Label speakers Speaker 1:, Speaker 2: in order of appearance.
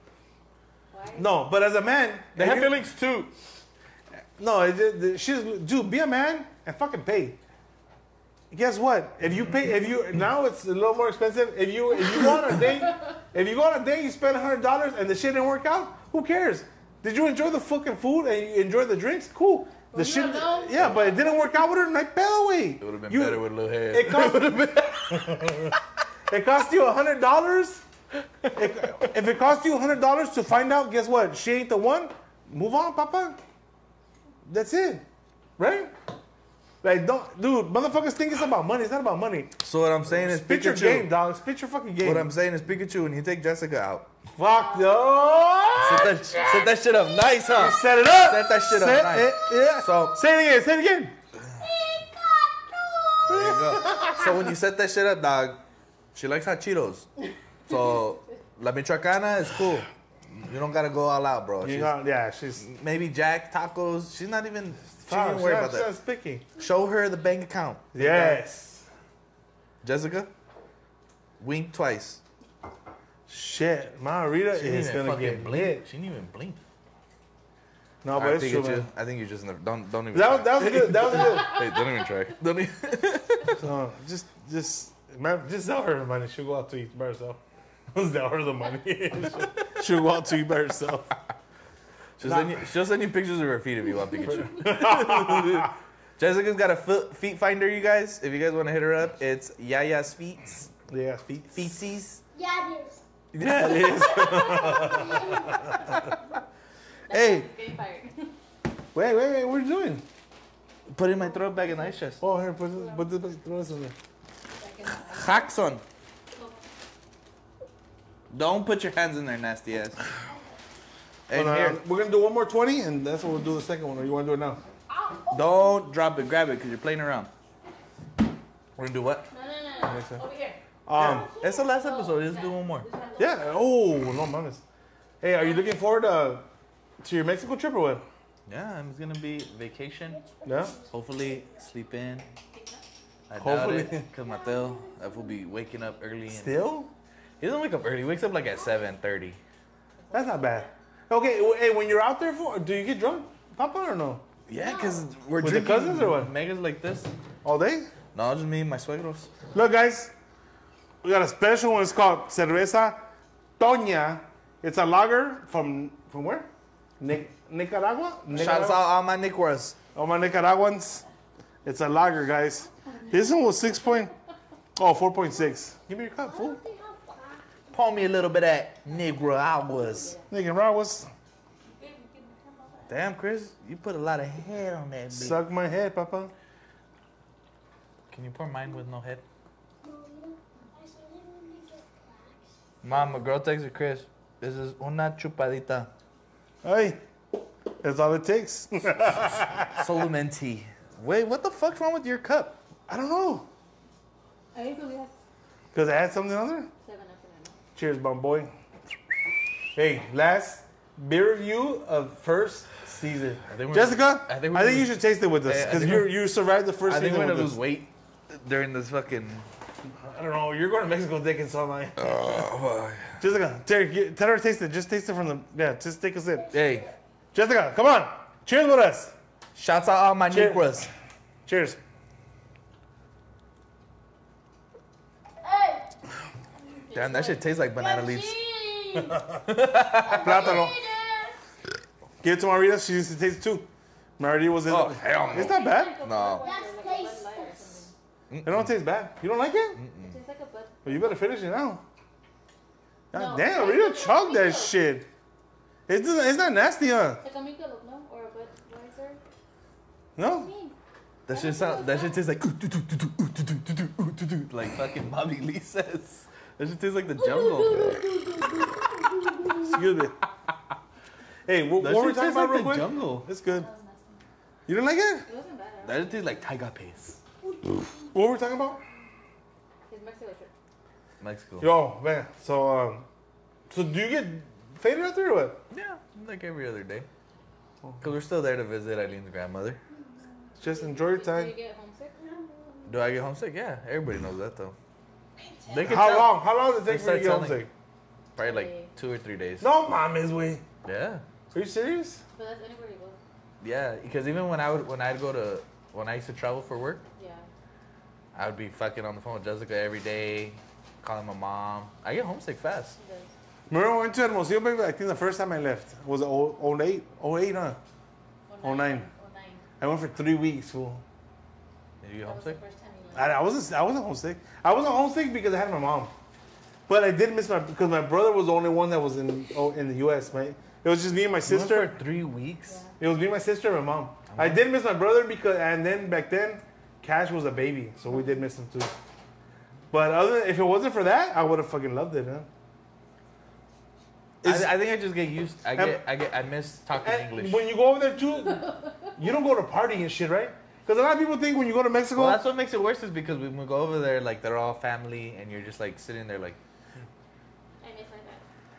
Speaker 1: Why?
Speaker 2: No, but as a man,
Speaker 3: They have feelings too.
Speaker 2: No, it, it, she's dude. Be a man and fucking pay. Guess what? If you pay, if you now it's a little more expensive. If you if you go on a date, if you go on a date, you spend hundred dollars and the shit didn't work out. Who cares? Did you enjoy the fucking food and you enjoy the drinks? Cool. The
Speaker 1: Well,
Speaker 2: shit,
Speaker 1: no, no.
Speaker 2: yeah, but it didn't work out with her. Like, by the
Speaker 4: It would have been
Speaker 2: You-
Speaker 4: better with a little head.
Speaker 2: it cost. it cost you a hundred dollars. If it cost you a hundred dollars to find out, guess what? She ain't the one. Move on, Papa. That's it, right? Like, don't, dude. Motherfuckers think it's about money. It's not about money.
Speaker 4: so what I'm saying is
Speaker 2: Spit your
Speaker 4: Pikachu.
Speaker 2: game, dog. Spit your fucking game.
Speaker 4: What I'm saying is Pikachu, when you take Jessica out,
Speaker 2: Fuck no.
Speaker 4: set that, set that shit up nice, huh?
Speaker 2: Set it up.
Speaker 4: Set that shit up
Speaker 2: Set
Speaker 4: nice.
Speaker 2: it- yeah.
Speaker 4: So-
Speaker 2: say it again. Say it again.
Speaker 4: There you go. So when you set that shit up, dog, she likes hot Cheetos. So La Michoacana is cool. You don't gotta go all out, bro.
Speaker 2: You
Speaker 4: She's-
Speaker 2: yeah, she's.
Speaker 4: maybe Jack tacos. She's not even. Ain't worried
Speaker 2: she's
Speaker 4: about that.
Speaker 2: she's picky.
Speaker 4: Show her the bank account.
Speaker 2: Yes.
Speaker 4: Jessica, wink twice.
Speaker 2: Shit, Margarita
Speaker 4: She
Speaker 2: is gonna get
Speaker 4: blink. She didn't even blink.
Speaker 2: No, but
Speaker 4: right,
Speaker 2: it's true,
Speaker 4: Pikachu.
Speaker 2: man.
Speaker 4: I think you just never. Don't don't even.
Speaker 2: That was,
Speaker 4: try.
Speaker 2: that was good. That was good.
Speaker 4: Hey, don't even try. Don't even.
Speaker 2: So just, just, man, just tell her the money. She'll go out to eat by herself. Just tell her the money. She'll go out to eat by herself.
Speaker 4: She'll send, you, she'll send you pictures of her feet if you want Pikachu. Jessica's got a foot, feet finder, you guys. If you guys want to hit her up, it's Yaya's Feets.
Speaker 2: Yeah, feet.
Speaker 4: Feetsies.
Speaker 5: Yeah, it is.
Speaker 2: Yeah, it is. hey,
Speaker 1: Getting fired.
Speaker 2: wait, wait, wait. What are you doing?
Speaker 4: Put in my throat bag in the ice chest.
Speaker 2: Oh, here, put this, put this, throw this in there.
Speaker 4: Jackson. Don't put your hands in there, nasty ass. And
Speaker 2: Hold on,
Speaker 4: here,
Speaker 2: We're gonna do one more twenty, and that's what we'll do the second one. Or you want to do it now?
Speaker 4: don't drop it, grab it, because you're playing around. We're gonna do what?
Speaker 1: No, no, no,
Speaker 2: Makes sense.
Speaker 1: no. Over here.
Speaker 2: Um,
Speaker 4: It's the last episode. Let's do one more.
Speaker 2: Yeah. Oh, no mames. Hey, are you looking forward to to your Mexico trip or what?
Speaker 4: Yeah, it's gonna be vacation.
Speaker 2: Yeah.
Speaker 4: Hopefully, sleep in. I
Speaker 2: Hopefully.
Speaker 4: Hopefully. Because Mateo, I will be waking up early. And
Speaker 2: Still?
Speaker 4: he doesn't wake up early. He wakes up like at 7.30.
Speaker 2: That's not bad. Okay, w- hey, when you're out there for, do you get drunk, Papa, or no?
Speaker 4: Yeah, because we're
Speaker 2: With the
Speaker 4: drinking
Speaker 2: cousins or what?
Speaker 4: Megas like this.
Speaker 2: All day?
Speaker 4: No, just me and my suegros.
Speaker 2: Look, guys, we got a special one. It's called Cerveza Toña. It's a lager from from where? Nic- Nicaragua.
Speaker 4: Shouts
Speaker 2: Nicaragua?
Speaker 4: out all my Nicaras.
Speaker 2: All my Nicaraguans. It's a lager, guys. This one was six point. Oh, 4.6. Give me your cup, fool.
Speaker 4: Pour me a little bit of that Nicaraguas.
Speaker 2: Nicaraguas.
Speaker 4: Damn, Chris, you put a lot of head on that bitch.
Speaker 2: Suck my head, Papa.
Speaker 4: Can you pour mine with no head?
Speaker 5: No, you don't. I said it when they get blacks.
Speaker 4: Mom, a girl texted Chris. This is una chupadita.
Speaker 2: Hey, that's all it takes.
Speaker 4: Solamente. Wait, what the fuck's wrong with your cup?
Speaker 2: I don't know.
Speaker 1: I think have
Speaker 2: Because I had something on there?
Speaker 1: Seven after nine.
Speaker 2: Cheers, bum boy. Hey, last beer review of first season.
Speaker 4: think
Speaker 2: Jessica, I
Speaker 4: I
Speaker 2: think,
Speaker 4: think
Speaker 2: you should taste it with us because you you survived the first
Speaker 4: I think
Speaker 2: season
Speaker 4: we're gonna
Speaker 2: us.
Speaker 4: lose weight during this fucking.
Speaker 2: I don't know. You're going to Mexico taking some. Like,
Speaker 4: Oh,
Speaker 2: Jessica, Terry, get- tell her to taste it. Just taste it from the yeah. Just take a sip.
Speaker 4: hey,
Speaker 2: Jessica, come on. Cheers with us.
Speaker 4: shouts out all my
Speaker 2: Cheers. Cheers.
Speaker 4: Damn, that shit tastes like banana leaves.
Speaker 2: Plátano. Give it to Marita. She used to taste it too. Marita was in.
Speaker 4: Oh, hell no.
Speaker 2: It's not bad.
Speaker 4: No.
Speaker 5: That's tasteless.
Speaker 2: It don't taste bad. You don't like it?
Speaker 1: It tastes like a bud.
Speaker 2: Well, you better finish it now. God
Speaker 1: No.
Speaker 2: damn, Rita chug that shit. It's, it's not nasty, huh?
Speaker 1: Like a Michelob, no? Or a Budweiser?
Speaker 2: No?
Speaker 4: That shit sound. That shit tastes like. Like fucking Bobby Lee says. That shit tastes like the jungle.
Speaker 2: Excuse me. Hey, what, what were we talking
Speaker 4: tastes
Speaker 2: about real
Speaker 4: like the
Speaker 2: quick?
Speaker 4: jungle.
Speaker 2: It's good.
Speaker 1: That was nasty.
Speaker 2: You didn't like it?
Speaker 1: It wasn't bad.
Speaker 4: That shit tastes like tiger paste.
Speaker 2: What were we talking about?
Speaker 1: His Mexico trip.
Speaker 4: Mexico.
Speaker 2: Yo, man. So, um, so do you get faded out there or what?
Speaker 4: Yeah, like every other day. Because we're still there to visit Eileen's grandmother.
Speaker 2: Just enjoy your
Speaker 1: Did
Speaker 2: time.
Speaker 1: you get homesick?
Speaker 4: Do I get homesick? Yeah, everybody knows that though. They can
Speaker 2: How
Speaker 4: tell.
Speaker 2: long? How long does it take for you to get
Speaker 4: start telling.
Speaker 2: homesick?
Speaker 4: Probably like two or three days.
Speaker 2: No, mom is way.
Speaker 4: Yeah.
Speaker 2: Are you serious?
Speaker 1: But that's anywhere you go.
Speaker 4: Yeah, because even when I would when I'd go to when I used to travel for work,
Speaker 1: Yeah.
Speaker 4: I would be fucking on the phone with Jessica every day, calling my mom. I get homesick fast.
Speaker 1: He does.
Speaker 2: Remember when I went to Hermosillo, baby? I think the first time I left was it 08? 08, huh? Oh, nine.
Speaker 1: Oh, nine.
Speaker 2: I went for three weeks, fool.
Speaker 4: Did you get
Speaker 1: That was the
Speaker 4: homesick?
Speaker 1: First time you left.
Speaker 2: I, I wasn't. I wasn't homesick. I wasn't homesick because I had my mom, but I did miss my because my brother was the only one that was in oh, in the U.S. My, it was just me and my sister.
Speaker 4: for three weeks.
Speaker 2: It was me, my sister, and my mom. I did miss my brother because, and then back then, Cash was a baby, so we did miss him too. But other, if it wasn't for that, I would have fucking loved it, huh?
Speaker 4: I, I think I just get used. I get I get I miss talking English.
Speaker 2: when you go over there too, you don't go to party and shit, right? Because a lot of people think when you go to Mexico,
Speaker 4: Well, that's what makes it worse is because when we go over there, like they're all family, and you're just like sitting there like.
Speaker 1: I miss